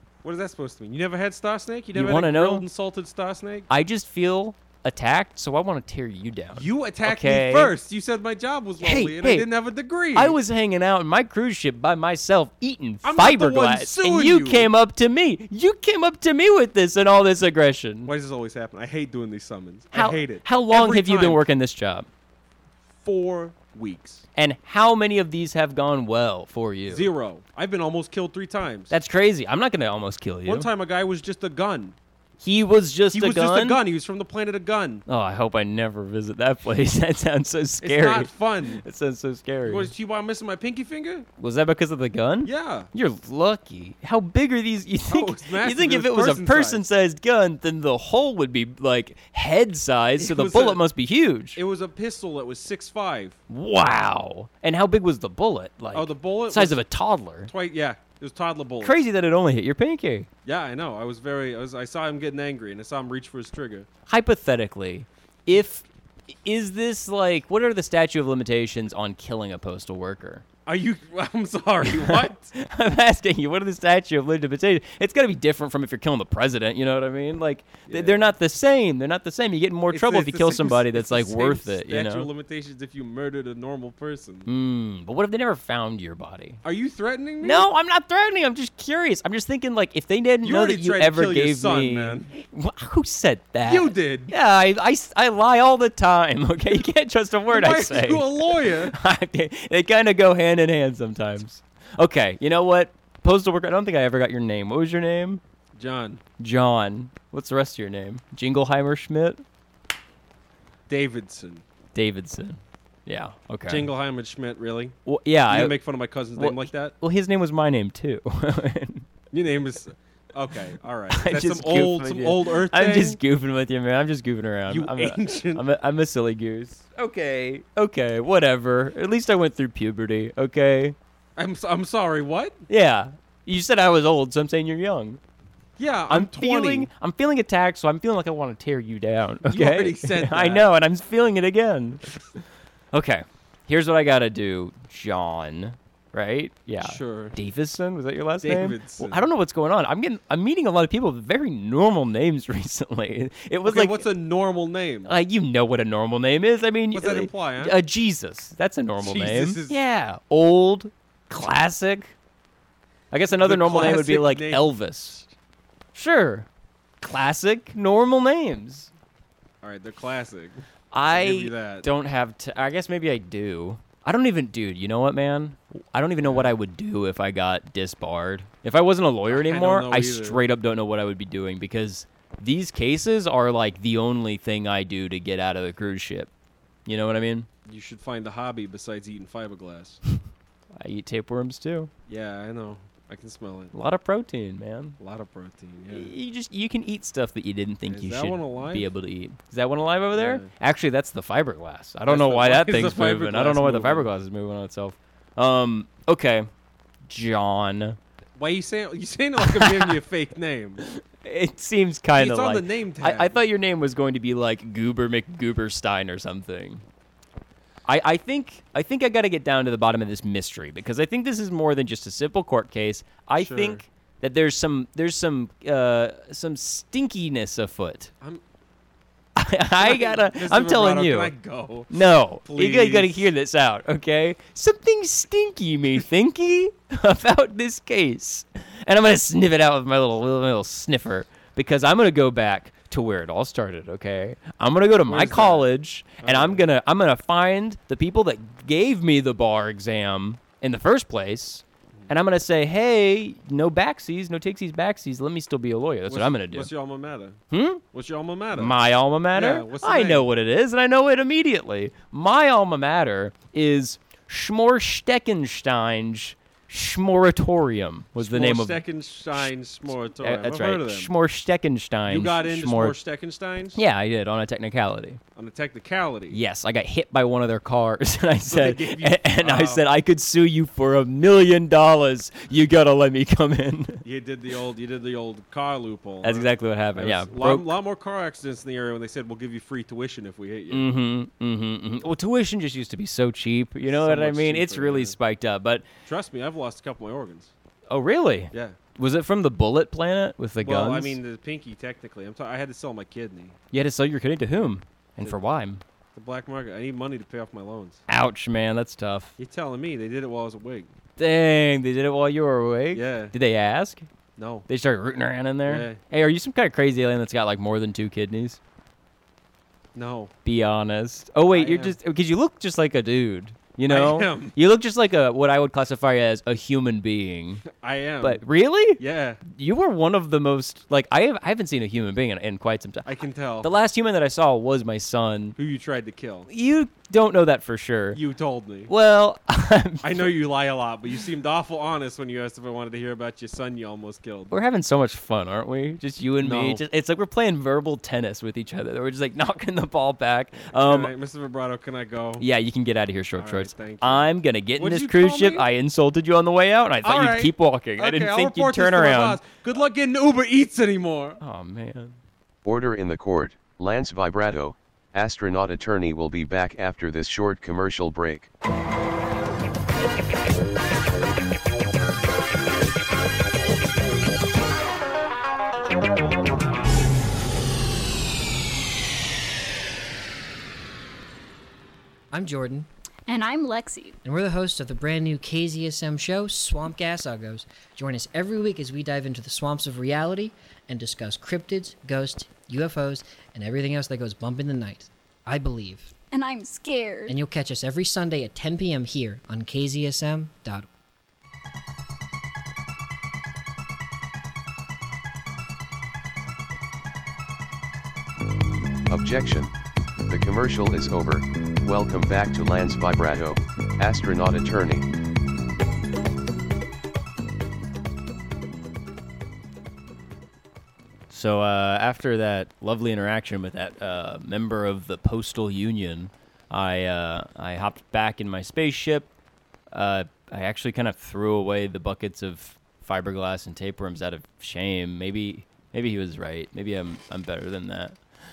What is that supposed to mean? You never had star snake? You You never had wanna a know? grilled and salted star snake? I just feel attacked, so I want to tear you down. You attacked Okay. me first. You said my job was Hey, lonely and hey, I didn't have a degree. I was hanging out in my cruise ship by myself eating I'm not the one fiberglass, and suing you, you. came up to me. You came up to me with this and all this aggression. Why does this always happen? I hate doing these summons. how, I hate it. How long Every have you been time. working this job? Four weeks. And how many of these have gone well for you? Zero. I've been almost killed three times. That's crazy. I'm not going to almost kill you. One time a guy was just a gun. he was just He a was just a gun. He was from the planet of gun. Oh, I hope I never visit that place. That sounds so It's scary. not fun. That sounds so scary. What, you why I'm missing my pinky finger? Was that because of the gun? Yeah. Oh, You're lucky. How big are these? You think? it's massive. you think It if was it was a person-sized. person-sized gun, then the hole would be like head size, so It the was bullet a- must be huge. It was a pistol that was six five. wow. And how big was the bullet? Like Oh, the bullet size was- of a toddler. Twice, yeah. It was toddler bullet. Crazy that it only hit your pinky. Yeah, I know. I was very. I, was, I saw him getting angry, and I saw him reach for his trigger. Hypothetically, if is this like what are the statute of limitations on killing a postal worker? Are you? I'm sorry. What? I'm asking you, what are the statute of limitations? It's got to be different from if you're killing the president. You know what I mean? Like th- Yeah. they're not the same. They're not the same. You get in more It's trouble if the- you it's the kill same- somebody it's that's the like same worth it. You Statute of know. limitations if you murdered a normal person. Mm, but what if they never found your body? Are you threatening me? No, I'm not threatening. I'm just curious. I'm just thinking like if they didn't You know already that you tried to ever kill your gave son, me. man. Wh- Who said that? You did. Yeah, I, I s- I lie all the time. Okay, you can't trust a word Why I say. are you a lawyer? they kind of go hand in hand sometimes. Okay, you know what? Postal worker. I don't think I ever got your name. What was your name? John, John. What's the rest of your name? Jingleheimer Schmidt? Davidson, Davidson. Yeah. Okay. Jingleheimer Schmidt. Really? Well, yeah. You I, gonna make fun of my cousin's well, name like that? well, his name was my name too. Your name is. Okay, all right. I'm That's just some old, goofing some with you. old Earth I'm thing? just goofing with you, man. I'm just goofing around. You I'm ancient- A, I'm, a, I'm a silly goose. Okay. Okay. Whatever. At least I went through puberty. Okay. I'm, s- I'm sorry. What? Yeah. You said I was old, so I'm saying you're young. Yeah, I'm, I'm 20. feeling I'm feeling attacked, so I'm feeling like I want to tear you down. Okay. You already said I that. know, and I'm feeling it again. okay. Here's what I gotta do, John. Right? Yeah. Sure. Davison, was that your last name? Well, Davidson. I don't know what's going on. I'm getting I'm meeting a lot of people with very normal names recently. It was Okay, like what's a normal name? like you know what a normal name is. I mean, What's that uh, imply, huh? Uh, Jesus. That's a normal Jesus name. is- Yeah. Old, classic. I guess another The normal name would be classic like name. Elvis. Sure. Classic normal names. All right, they're classic. you I that. don't have to. I guess maybe I do. I don't even, dude. You know what, man? I don't even know what I would do if I got disbarred. If I wasn't a lawyer don't anymore, know I either. straight up don't know what I would be doing because these cases are like the only thing I do to get out of the cruise ship. You know what I mean? You should find a hobby besides eating fiberglass. I eat tapeworms too. yeah, I know. I can smell it. A lot of protein, man. A lot of protein. Y- Yeah. You just you can eat stuff that you didn't think Is you that should one alive? be able to eat. Is that one alive over there? Yeah. Actually, that's the fiberglass. I don't That's know the- why why that is the thing's moving. I don't fiberglass know why the moving? fiberglass is moving on itself. Um. Okay, John. Why you saying you saying it like I'm giving you a fake name? It seems kind of It's on like the name tag. I, I thought your name was going to be like Goober McGooberstein or something. I, I think I think I got to get down to the bottom of this mystery because I think this is more than just a simple court case. I Sure. think that there's some there's some uh, some stinkiness afoot. I'm- I gotta. Mr. I'm telling Vibrato, you. Can I go? No, you gotta, gotta Please. hear this out, okay? Something stinky, me thinky, about this case, and I'm gonna sniff it out with my little little, little sniffer because I'm gonna go back to where it all started, okay? I'm gonna go to my Where's that? Oh. college, and I'm gonna I'm gonna find the people that gave me the bar exam in the first place, and I'm gonna say, hey, no backsies, no takesies, backsies. Let me still be a lawyer. That's what I'm gonna do. What's your alma mater? Hmm? What's your alma mater? My alma mater? Yeah, what's the I know name? what it is, and I know it immediately. My alma mater is Schmorsteckenstein Schmoratorium was the name of Steckenstein Schmoratorium. Uh, That's I've right. heard of them. Schmorsteckenstein. you got into Schmor- Schmorsteckensteins? Yeah, I did on a technicality. On the technicality. Yes, I got hit by one of their cars, and I said, gave you- and, and I Wow. said, I could sue you for a million dollars. You gotta let me come in. You did the old you did the old car loophole. That's huh? exactly what happened. There Yeah, was a lot, broke- lot more car accidents in the area when they said we'll give you free tuition if we hit you. Mm-hmm, mm-hmm, mm-hmm. Well, tuition just used to be so cheap. You know So what I much mean? it's cheaper, really yeah. spiked up. But Trust me, I've lost a couple of my organs. oh, really? Yeah. Was it from the bullet planet with the Well, guns? I mean the pinky technically. I'm t- I had to sell my kidney. you had to sell your kidney to whom and The- for why? The black market. I need money to pay off my loans. Ouch, man, that's tough. You're telling me they did it while I was awake? Dang, they did it while you were awake. Yeah. Did they ask? No. They started rooting around in there. Yeah. Hey, are you some kind of crazy alien that's got like more than two kidneys? No. Be honest. Oh wait, I you're am. just because you look just like a dude. You know, am. you look just like a what I would classify as a human being. I am. But really, yeah, you were one of the most like I have I haven't seen a human being in, in quite some time. I can tell The last human that I saw was my son. who you tried to kill. You don't know that for sure. You told me. well, I know you lie a lot, but you seemed awful honest when you asked if I wanted to hear about your son you almost killed. we're having so much fun, aren't we? Just you and me. No. Just, it's like we're playing verbal tennis with each other. We're just like knocking the ball back. Um, All right, Mr. Vibrato, can I go? Yeah, you can get out of here, short All right, shorts. thank you. I'm gonna get What'd in you this cruise call ship. me? I insulted you on the way out, and I thought All you'd right. keep walking. I Okay, didn't I'll think you'd report this turn to my around. boss. Good luck getting Uber Eats anymore. Oh man. Order in the court, Lance Vibrato, astronaut attorney will be back after this short commercial break. I'm Jordan, And I'm Lexi. and we're the hosts of the brand new KZSM show, Swamp Gas Uggos. Join us every week as we dive into the swamps of reality and discuss cryptids, ghosts, UFOs, and everything else that goes bump in the night. I believe. And I'm scared. And you'll catch us every Sunday at 10 p.m. here on KZSM.org. Objection. The commercial is over. Welcome back to Lance Vibrato, astronaut attorney. So uh, after that lovely interaction with that uh, member of the postal union, I uh, I hopped back in my spaceship. Uh, I actually kind of threw away the buckets of fiberglass and tapeworms out of shame. Maybe maybe he was right. Maybe I'm I'm better than that.